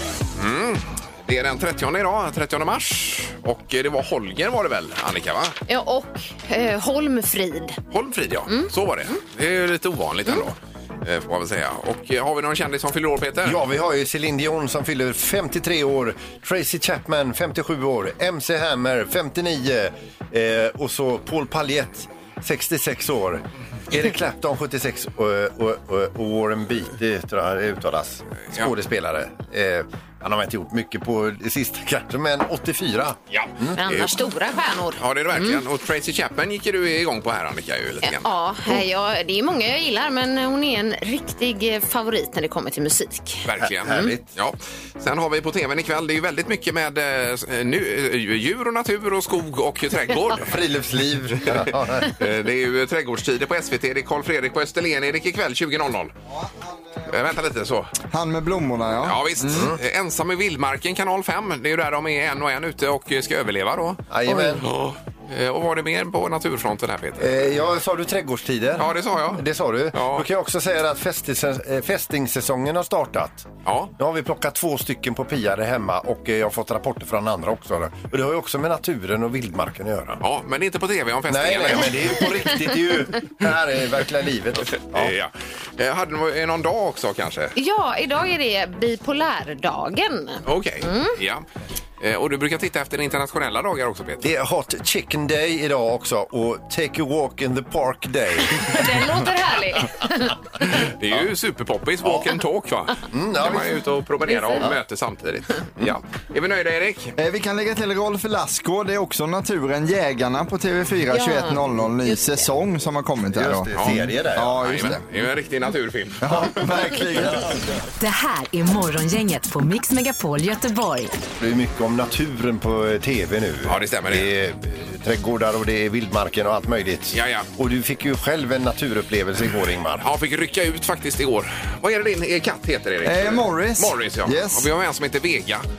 Det är den 30 idag, 30 mars. Och eh, det var Holger var det väl, Annika? va? Ja, och eh, Holmfrid. Holmfrid, ja. Så var det. Det är ju lite ovanligt ändå. eh, Får man väl säga. Och eh, har vi någon kändis som fyller år, Peter? Ja, vi har ju Celine Dion som fyller 53 år, Tracy Chapman 57 år, MC Hammer 59 eh, och så Paul Paljett 66 år. Mm. Eric Clapton 76 och, och, och och Warren Beatty tror jag det uttalas. Skådespelare. Eh, han har inte gjort mycket på det sista kanske, men 84. Ja. Mm. Men Det är ju- annars stora stjärnor. Ja, det är det verkligen. Och Tracy Chapman gick ju du igång på här, Annika. Ju, Eh, lite grann. Ja, ja, det är många jag gillar, men hon är en riktig eh, favorit när det kommer till musik. Verkligen. Här- härligt. Ja. Sen har vi på tvn ikväll, det är ju väldigt mycket med eh, nu, eh, djur och natur och skog och trädgård. Friluftsliv. Ja. Eh, det är ju trädgårdstider på SVT. Det är Karl Fredrik på Österlen, Erik, ikväll 20.00. Eh, vänta lite så. Han med blommorna ja. Ja visst. Mm. Eh, Ensam i vildmarken, kanal 5. Det är ju där de är en och en ute och eh, ska överleva då. Jajamän. Ja. Eh, Och vad var det mer på naturfronten här Peter? Eh, ja, sa du trädgårdstider? Ja, det sa jag. Det sa du. Ja. Då kan jag också säga att fästis- eh, fästingsäsongen har startat. Ja. Nu har vi plockat två stycken på Pia där hemma och eh, jag har fått rapporter från andra också. Och det har ju också med naturen och vildmarken att göra. Ja, men inte på tv om Nej, fästingen. nej, men det är ju på riktigt. Det, är ju, det här är verkliga livet. Ja. Eh, Ja. Eh, Hade ni någon dag också kanske? Ja, idag är det bipolärdagen. Okej. Mm. Ja. Eh, Och du brukar titta efter internationella dagar också Peter? Det är Hot Chicken Day idag också och Take a Walk in the Park Day. Den låter härlig. Det är ju superpoppis, walk and talk va? Mm, ja, Kan man är ute och promenera och möter samtidigt. Ja. Är vi nöjda Erik? Eh, Vi kan lägga till Rolf Lassgård, det är också naturen. Jägarna på TV4 Ja, 21.00, ny just det. säsong som har kommit här då. Ja. serie där. Ja. Ja, just det. Jajamän. Det är ju en riktig naturfilm. Ja, verkligen. Det här är Morgongänget på Mix Megapol Göteborg. Det är mycket om naturen på eh, tv nu. Ja, det stämmer. Det är eh, trädgårdar och det är vildmarken och allt möjligt. Ja, ja. Och du fick ju själv en naturupplevelse igår, Ingmar. Ja, fick rycka ut faktiskt igår. Vad är det din eh, katt heter, Erik? Eh, Morris. Morris, ja. Yes. Och vi har en som heter Vega.